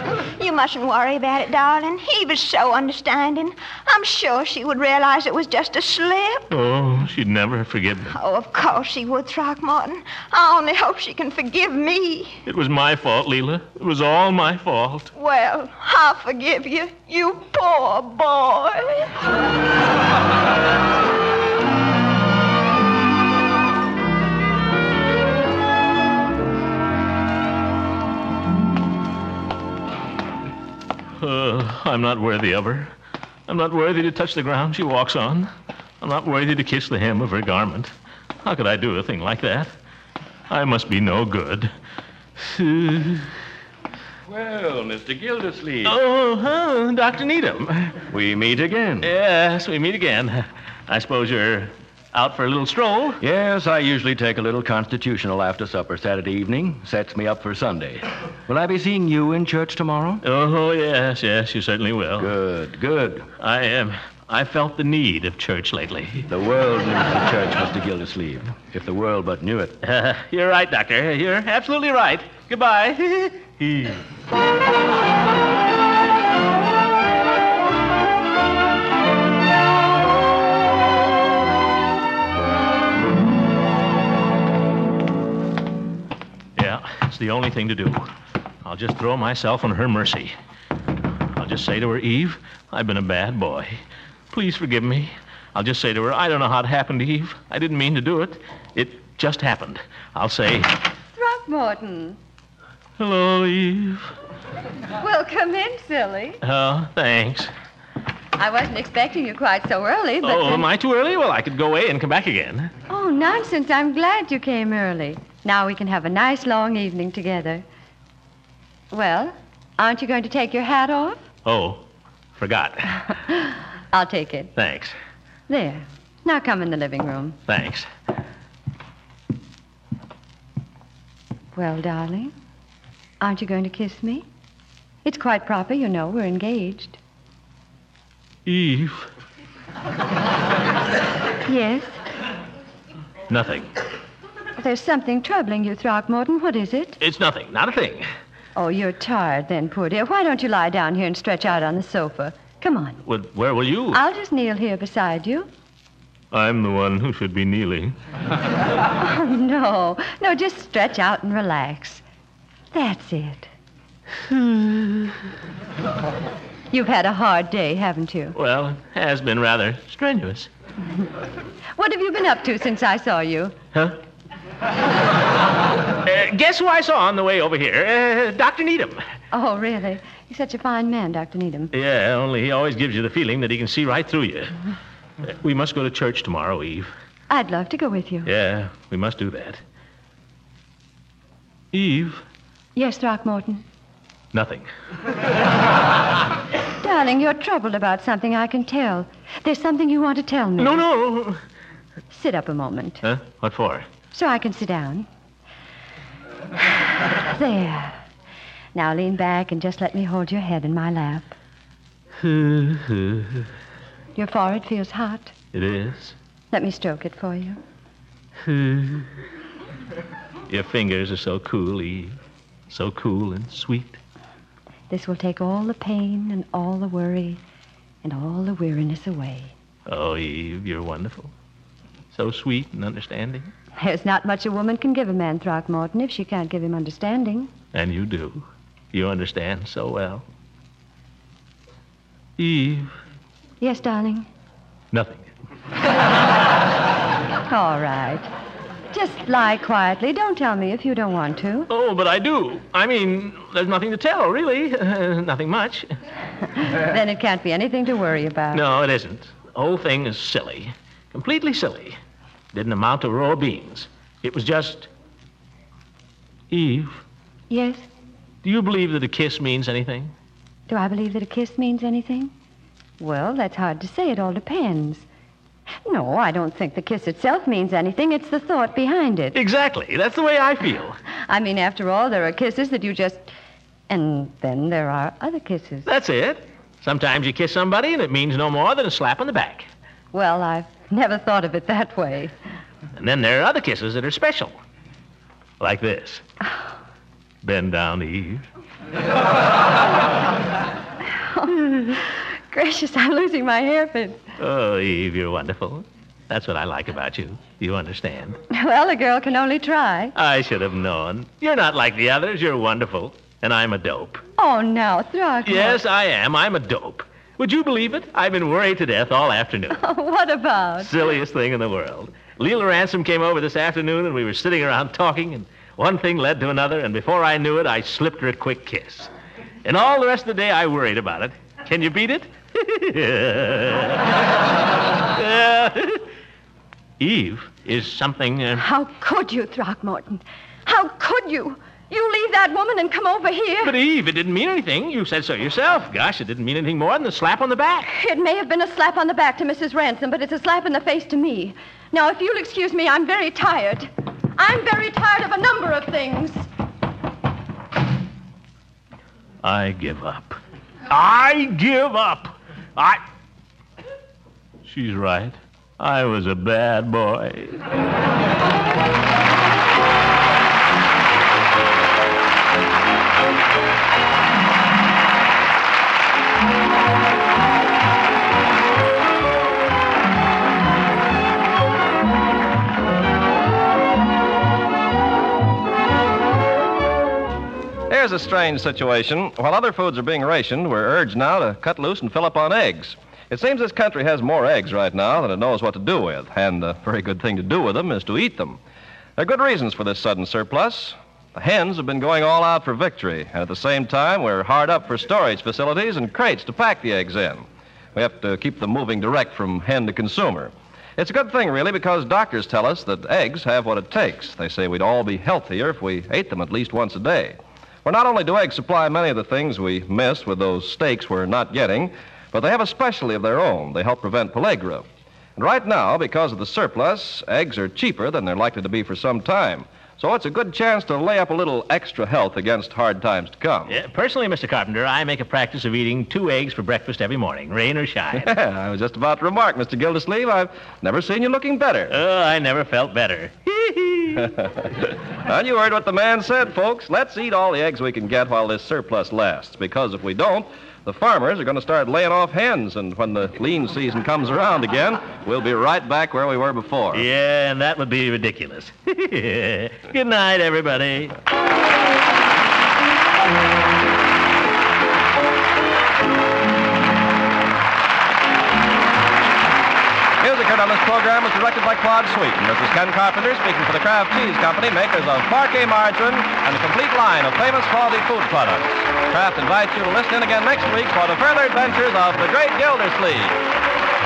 You mustn't worry about it, darling. He was so understanding. I'm sure she would realize it was just a slip. Oh, she'd never forgive me. Oh, of course she would, Throckmorton. I only hope she can forgive me. It was my fault, Leela. It was all my fault. Well, I forgive you, you poor boy. Uh, I'm not worthy of her. I'm not worthy to touch the ground she walks on. I'm not worthy to kiss the hem of her garment. How could I do a thing like that? I must be no good. Well, Mr. Gildersleeve, Oh, huh, Dr. Needham. we meet again. Yes, we meet again. I suppose you're out for a little stroll. Yes, I usually take a little constitutional after supper Saturday evening. Sets me up for Sunday. Will I be seeing you in church tomorrow? Oh, yes, yes, you certainly will. Good, good. I am. I felt the need of church lately. The world needs the church, Mr. Gildersleeve. If the world but knew it. Uh, you're right, Doctor. You're absolutely right. Goodbye. yeah, it's the only thing to do. I'll just throw myself on her mercy. I'll just say to her, Eve, I've been a bad boy. Please forgive me. I'll just say to her, I don't know how it happened, Eve. I didn't mean to do it. It just happened. I'll say, Throckmorton. Hello, Eve. Well, come in, silly. Oh, thanks. I wasn't expecting you quite so early, but. Oh, am I too early? Well, I could go away and come back again. Oh, nonsense. I'm glad you came early. Now we can have a nice long evening together. Well, aren't you going to take your hat off? Oh, forgot. I'll take it. Thanks. There. Now come in the living room. Thanks. Well, darling, aren't you going to kiss me? It's quite proper, you know. We're engaged. Eve. Yes. Nothing. There's something troubling you, Throckmorton. What is it? It's nothing. Not a thing. Oh, you're tired then, poor dear. Why don't you lie down here and stretch out on the sofa? Come on. Well, where were you? I'll just kneel here beside you. I'm the one who should be kneeling. Oh, no. No, just stretch out and relax. That's it. Hmm. You've had a hard day, haven't you? Well, it has been rather strenuous. What have you been up to since I saw you? Huh? Uh, guess who I saw on the way over here? Uh, Dr. Needham. Oh, really? You're such a fine man, Dr. Needham. Yeah, only he always gives you the feeling that he can see right through you. Uh, we must go to church tomorrow, Eve. I'd love to go with you. Yeah, we must do that. Eve? Yes, Throckmorton. Nothing. Darling, you're troubled about something, I can tell. There's something you want to tell me. No, no. Sit up a moment Huh? What for? so I can sit down. there. Now lean back and just let me hold your head in my lap. it Your forehead feels hot. is. Let me stroke it for you. Your fingers are so cool, Eve. So cool and sweet. This will take all the pain and all the worry and all the weariness away. Oh, Eve, you're wonderful. So sweet and understanding. There's not much a woman can give a man, Throckmorton, if she can't give him understanding. And you do. You understand so well. Eve, Yes, darling. nothing. All right. Just lie quietly. Don't tell me if you don't want to. Oh, but I do. I mean, there's nothing to tell, really. nothing much. then it can't be anything to worry about. No, it isn't. The whole thing is silly. Completely silly. Didn't amount to raw beans. It was just. Eve, Yes? do you believe that a kiss means anything? Do I believe that a kiss means anything? Well, that's hard to say. It all depends. No, I don't think the kiss itself means anything. It's the thought behind it. Exactly. That's the way I feel. I mean, after all, there are kisses that you just. And then there are other kisses. That's it. Sometimes you kiss somebody and it means no more than a slap on the back. Well, I've never thought of it that way. And then there are other kisses that are special. Like this. Bend down, Eve. Gracious, I'm losing my hairpin. Oh, Eve, you're wonderful. That's what I like about you. Do you understand? Well, a girl can only try. I should have known. You're not like the others. You're wonderful. And I'm a dope. Oh, now, Throckmorton. Yes, I am. I'm a dope. Would you believe it? I've been worried to death all afternoon. Oh, what about? Silliest thing in the world. Leela Ransom came over this afternoon, and we were sitting around talking, and one thing led to another, and before I knew it, I slipped her a quick kiss. And all the rest of the day, I worried about it. Can you beat it? Yeah. Eve is something. Uh, How could you, Throckmorton? How could you? You leave that woman and come over here. but Eve, it didn't mean anything. You said so yourself. Gosh, it didn't mean anything more than a slap on the back. It may have been a slap on the back to Mrs. Ransom, but it's a slap in the face to me. Now, if you'll excuse me, I'm very tired. I'm very tired of a number of things. I give up. I give up. I. She's right. I was a bad boy. Here's a strange situation. While other foods are being rationed, we're urged now to cut loose and fill up on eggs. It seems this country has more eggs right now than it knows what to do with, and the very good thing to do with them is to eat them. There are good reasons for this sudden surplus. The hens have been going all out for victory, and at the same time, we're hard up for storage facilities and crates to pack the eggs in. We have to keep them moving direct from hen to consumer. It's a good thing, really, because doctors tell us that eggs have what it takes. They say we'd all be healthier if we ate them at least once a day. Well, not only do eggs supply many of the things we miss with those steaks we're not getting, but they have a specialty of their own. They help prevent pellagra. And right now, because of the surplus, eggs are cheaper than they're likely to be for some time. So it's a good chance to lay up a little extra health against hard times to come. Yeah, Uh, personally, Mr. Carpenter, I make a practice of eating two eggs for breakfast every morning, rain or shine. I was just about to remark, Mr. Gildersleeve, I've never seen you looking better. oh, I never felt better. And you heard what the man said, folks. Let's eat all the eggs we can get while this surplus lasts, because if we don't, the farmers are going to start laying off hens, and when the lean season comes around again, we'll be right back where we were before. Yeah, and that would be ridiculous. Good night, everybody. Music heard on this program was directed by Claude Sweet, and this is Ken Carpenter speaking for the Kraft Cheese Company, makers of parquet margarine and a complete line of famous quality food products. Kraft invites you to listen in again next week for the further adventures of the great Gildersleeve.